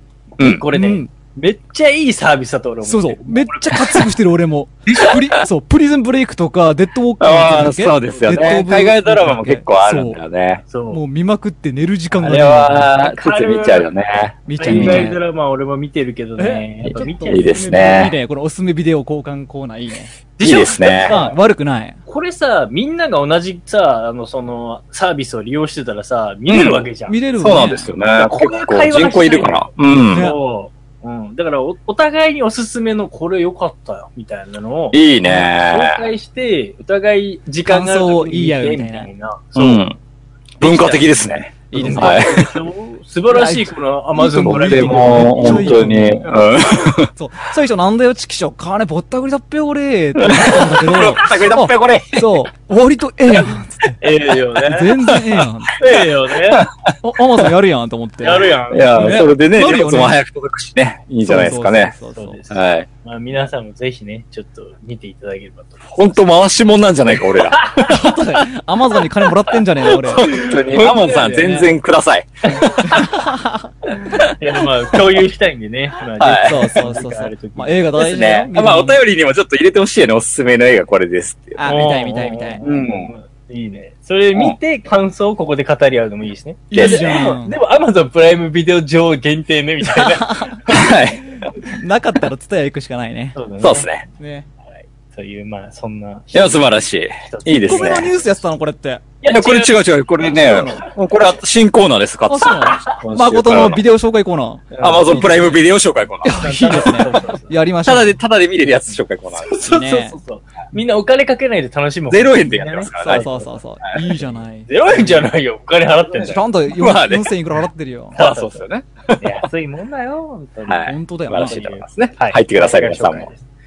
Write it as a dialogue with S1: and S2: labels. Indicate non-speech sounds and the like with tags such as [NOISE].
S1: うん
S2: これね、
S3: うん
S2: めっちゃいいサービスだと俺思って
S3: そう
S2: る
S3: そう。めっちゃ活躍してる俺も。 [LAUGHS] プリ、そう、プリズンブレイクとか、デッドウォーカー
S1: あ
S3: なんだ
S1: あ、
S3: っけ
S1: そうですよ
S3: デッドウォ
S1: ね
S3: ー。カー
S1: 海外ドラマも結構あるんだよね。
S2: そう。
S3: もう見まくって寝る時間
S1: あ
S3: が
S1: れ
S3: ない。
S1: は、ついつい見ちゃうよね。
S3: 見ちゃう
S2: 海
S3: 見ち
S2: 外ド
S3: ゃう。
S2: ラマ俺も見てるけどね。やっぱ見ちゃう
S1: いいですね
S3: いいね。このおすすめビデオ交換コーナーいいね。
S1: いいですね。
S3: あ悪くない。
S2: これさ、みんなが同じさ、あの、その、サービスを利用してたらさ、見れるわけじゃん。
S3: 見れる
S1: そ
S3: わ
S1: う
S3: ね
S1: なんですよね。
S2: こ
S1: 結
S2: ういう
S1: 構
S2: 会話がしたい
S1: 人口いるから。うん。
S2: そう。うん。だからお、お互いにおすすめのこれ良かったよ、みたいなのを、
S1: いい
S2: 紹
S1: ね。
S2: 介して、お互い時間がある時に見てみたいな。
S1: う
S2: そう。
S1: ん。文化的ですね。
S3: いいですね。
S1: はい。
S2: 素晴らしい、このアマゾンプライム
S1: でも、本当に。うん。
S3: そう。最初なんだよ、チキショ。金ぼったくりだっぺよ、俺。って思ったんだけど。
S1: よ、 [LAUGHS] これ。
S3: あそう。割とええやん。
S2: ええ
S1: [LAUGHS]
S2: よね。
S3: 全然ええやん。
S2: ええよね。
S3: おアマゾンやるやんと思って。
S2: やるやん。
S1: いや、
S3: ね
S1: それでね、
S3: な
S1: 荷
S3: るよね
S1: 物も早く届くしね。いいんじゃないですかね。
S3: そうそう
S2: そう
S3: そう
S2: で
S3: そ
S2: す。
S3: う。
S1: はい。
S2: まあ皆さんもぜひね、ちょっと見ていただければと思います。
S1: 本当回しもんなんじゃないか、俺ら。
S3: 本当だよアマゾンに金もらってんじゃねえの、俺。
S1: 本当に。アマンさん、全然ください。
S2: いや、まあ共有したいんでね。まあ
S1: はい
S3: そうそうそうそう。まあ、映画
S1: で
S3: 大
S1: す
S3: 事だよ
S1: ね。まあ、お便りにもちょっと入れてほしいよね。おすすめの映画これですっていう。
S3: あ、見たい見たい見たい。
S1: うん。
S2: いいね。それ見て感想をここで語り合うのもいいしね。
S3: いい
S1: [LAUGHS]
S3: じゃん
S2: でも Amazon プライムビデオ上限定ね、みたいな。
S1: はい。
S3: なかったらツタヤ行くしかないね。
S2: そう
S1: [LAUGHS]
S2: だ
S1: そうです。ね。
S3: ね。
S2: という、まあ、そんな。
S1: いや、素晴らしい。いいで
S3: 1個
S1: す
S3: 目のニ
S1: ね。
S3: ュースやってたの、これって。
S1: いや、これ違う違う。これね、もうこれは新コーナーです、か
S3: あ、
S1: つ
S3: そうなの誠のビデオ紹介コーナ
S1: アマゾンプライムビデオ紹介コーナー。
S3: ー。いいですね。やりましょ
S1: た
S3: う。
S1: だで、ただで見れるやつ紹介コーナーです。
S2: そうそうそうそう。みんなお金かけないで楽しむ。
S1: 0円でやってますからね。
S3: そうそうそうそう。いいじゃない。
S2: ゼロ円じゃないよ。お金払ってんじ
S3: ち
S2: ゃん。
S3: ゃんと
S1: まあね
S3: 4000いくら払ってるよ。
S1: [LAUGHS] まあ、そうですよね。
S2: 安いもんだよ、本当に。
S1: はい。
S3: 本当だよ
S1: 素晴ら。しい
S3: な
S1: と思いますね。入ってください、皆さんも。。